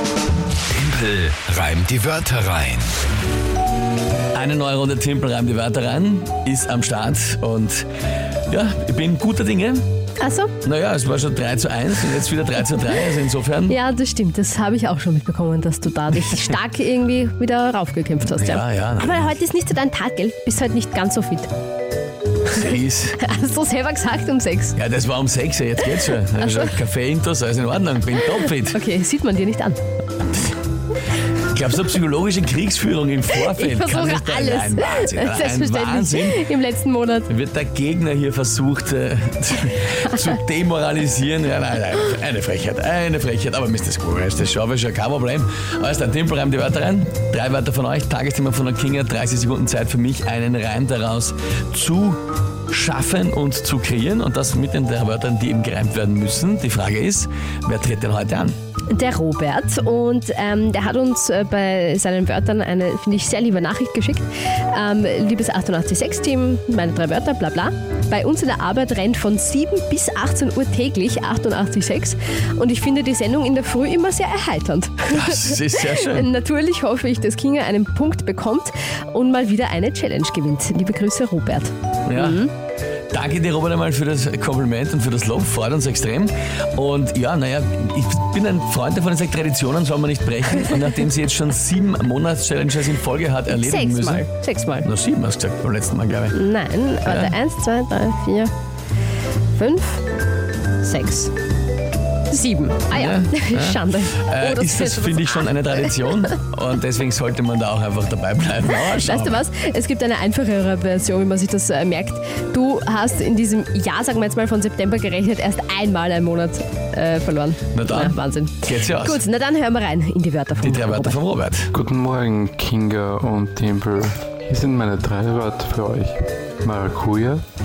Tempel reimt die Wörter rein. Eine neue Runde Tempel reimt die Wörter rein, ist am Start und ja, ich bin guter Dinge. Also? Naja, es war schon 3 zu 1 und jetzt wieder 3 zu 3, also insofern. Ja, das stimmt. Das habe ich auch schon mitbekommen, dass du dadurch stark irgendwie wieder raufgekämpft hast. Ja, ja, nein. Aber heute ist nicht so dein Tag, gell? Bist heute nicht ganz so fit. Sie ist. Hast du selber gesagt um sechs? Ja, das war um 6, ja, jetzt geht's schon. Also Kaffee intus, alles in Ordnung, bin topfit. Okay, sieht man dir nicht an. Glaubst du, psychologische Kriegsführung im Vorfeld Ich kann versuche nicht alles. Ein Wahnsinn, ein Selbstverständlich. Wahnsinn. Im letzten Monat. Wird der Gegner hier versucht äh, zu- zu demoralisieren? Ja, nein, nein, eine Frechheit, eine Frechheit. Aber Mr. Squirrel, das schaffen wir schon, kein Problem. Also dann, Timpel, reimt die Wörter rein. Drei Wörter von euch, Tagesthema von der Kinga, 30 Sekunden Zeit für mich, einen Reim daraus zu schaffen und zu kreieren. Und das mit den drei Wörtern, die eben gereimt werden müssen. Die Frage ist, wer tritt denn heute an? Der Robert und ähm, der hat uns äh, bei seinen Wörtern eine, finde ich, sehr liebe Nachricht geschickt. Ähm, liebes 886-Team, meine drei Wörter, bla bla. Bei uns in der Arbeit rennt von 7 bis 18 Uhr täglich 886 und ich finde die Sendung in der Früh immer sehr erheiternd. Das ist sehr schön. Natürlich hoffe ich, dass Kinga einen Punkt bekommt und mal wieder eine Challenge gewinnt. Liebe Grüße, Robert. Ja. Mhm. Danke dir, Robert, einmal für das Kompliment und für das Lob. Freut uns extrem. Und ja, naja, ich bin ein Freund davon, ich sage, Traditionen soll man nicht brechen. Und nachdem sie jetzt schon sieben Monats-Challenges in Folge hat erledigen müssen. Sechsmal. Sechsmal. Nur sieben hast du gesagt beim letzten Mal, glaube Oh, ich. Nein, warte, eins, zwei, drei, vier, fünf, sechs, sieben. Ah ja, Schande. Äh, Oh, das ist das, jetzt finde ich, was- schon eine Tradition? Und deswegen sollte man da auch einfach dabei bleiben. Aber schauen Weißt wir. du was? Es gibt eine einfachere Version, wie man sich das äh, merkt. Du hast in diesem Jahr, sagen wir jetzt mal von September gerechnet, erst einmal einen Monat äh, verloren. Na dann. Wahnsinn. Geht's ja aus. Gut, na dann hören wir rein in die Wörter von Die drei Wörter von Robert. Guten Morgen, Kinga und Timpel. Hier sind meine drei Wörter für euch. Maracuja,